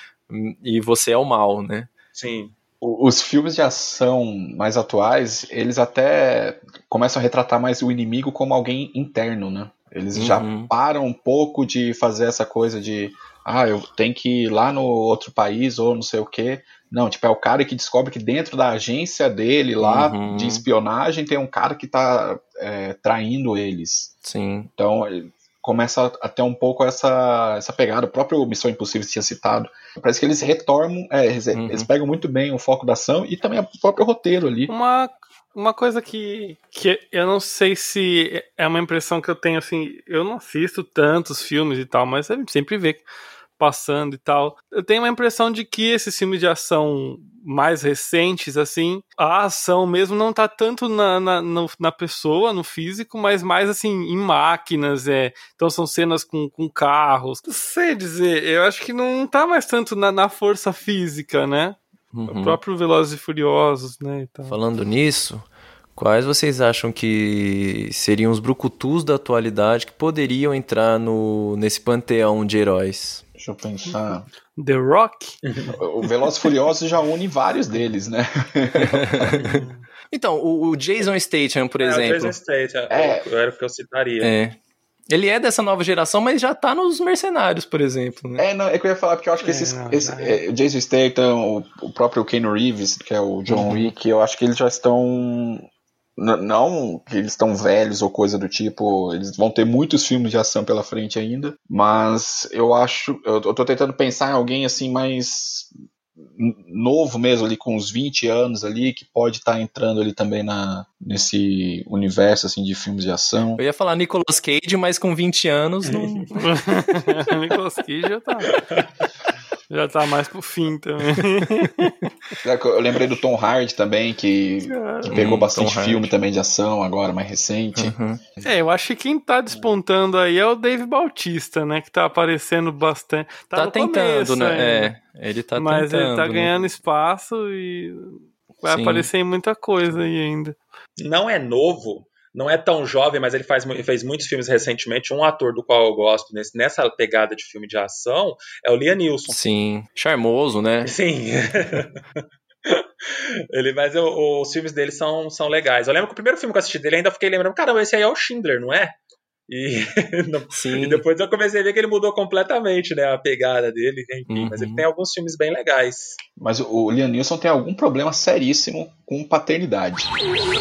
hum, e você é o mal, né? Sim. Os filmes de ação mais atuais, eles até começam a retratar mais o inimigo como alguém interno, né? Eles já Uhum. param um pouco de fazer essa coisa de ah, eu tenho que ir lá no outro país ou não sei o quê. Não, tipo, é o cara que descobre que dentro da agência dele lá Uhum. de espionagem tem um cara que tá é, traindo eles. Sim. Então começa a ter um pouco essa, essa pegada. O próprio Missão Impossível tinha citado. Parece que eles retornam, é, eles, Uhum. eles pegam muito bem o foco da ação e também o próprio roteiro ali. Uma, uma coisa que, que eu não sei se é uma impressão que eu tenho, assim, eu não assisto tantos filmes e tal, mas a gente sempre vê passando e tal. Eu tenho uma impressão de que esses filmes de ação mais recentes, assim, a ação mesmo não tá tanto na, na, na pessoa, no físico, mas mais assim, em máquinas, é. Então são cenas com, com carros. Não sei dizer, eu acho que não tá mais tanto na, na força física, né? Uhum. O próprio Velozes e Furiosos, né? Falando nisso, quais vocês acham que seriam os brucutus da atualidade que poderiam entrar no, nesse panteão de heróis? Deixa eu pensar. The Rock? O Velozes Furiosos já une vários deles, né? Então, o, o Jason Statham, por É, o exemplo. Jason Statham, É. era o que eu citaria. É. Ele é dessa nova geração, mas já tá nos Mercenários, por exemplo, né? É, não, é que eu ia falar, porque eu acho que É, esses. não, esse- é, o Jason Statham, o, o próprio Ken Reeves, que é o John Uhum. Wick, eu acho que eles já estão. Não que eles estão velhos ou coisa do tipo, eles vão ter muitos filmes de ação pela frente ainda, mas eu acho. Eu, eu tô tentando pensar em alguém assim mais novo mesmo, ali com uns 20 anos ali, que pode estar entrando ali também na, nesse universo assim de filmes de ação. Eu ia falar Nicolas Cage, mas com 20 anos não. Nicolas Cage já tá. Já tá mais pro fim também. É Eu lembrei do Tom Hardy também, que, que pegou Hum, bastante Tom filme também de ação agora, mais recente. Uhum. É, eu acho que quem tá despontando aí é o Dave Bautista, né? Que tá aparecendo bastante. Tá, Tá tentando, começo né? É, ele tá Mas tentando. ele tá né? ganhando espaço e vai Sim. aparecer em muita coisa aí ainda. Não é novo, não é tão jovem, mas ele faz, fez muitos filmes recentemente. Um ator do qual eu gosto nesse- nessa pegada de filme de ação é o Liam Neeson. Sim. Charmoso, né? Sim. Ele, mas eu- os filmes dele são, são legais. Eu lembro que o primeiro filme que eu assisti dele ainda fiquei lembrando, caramba, esse aí é o Schindler, não é? E, e depois eu comecei a ver que ele mudou completamente, né? A pegada dele, enfim. Mas ele Uhum. tem alguns filmes bem legais. Mas o, o Liam Neeson tem algum problema seríssimo com paternidade.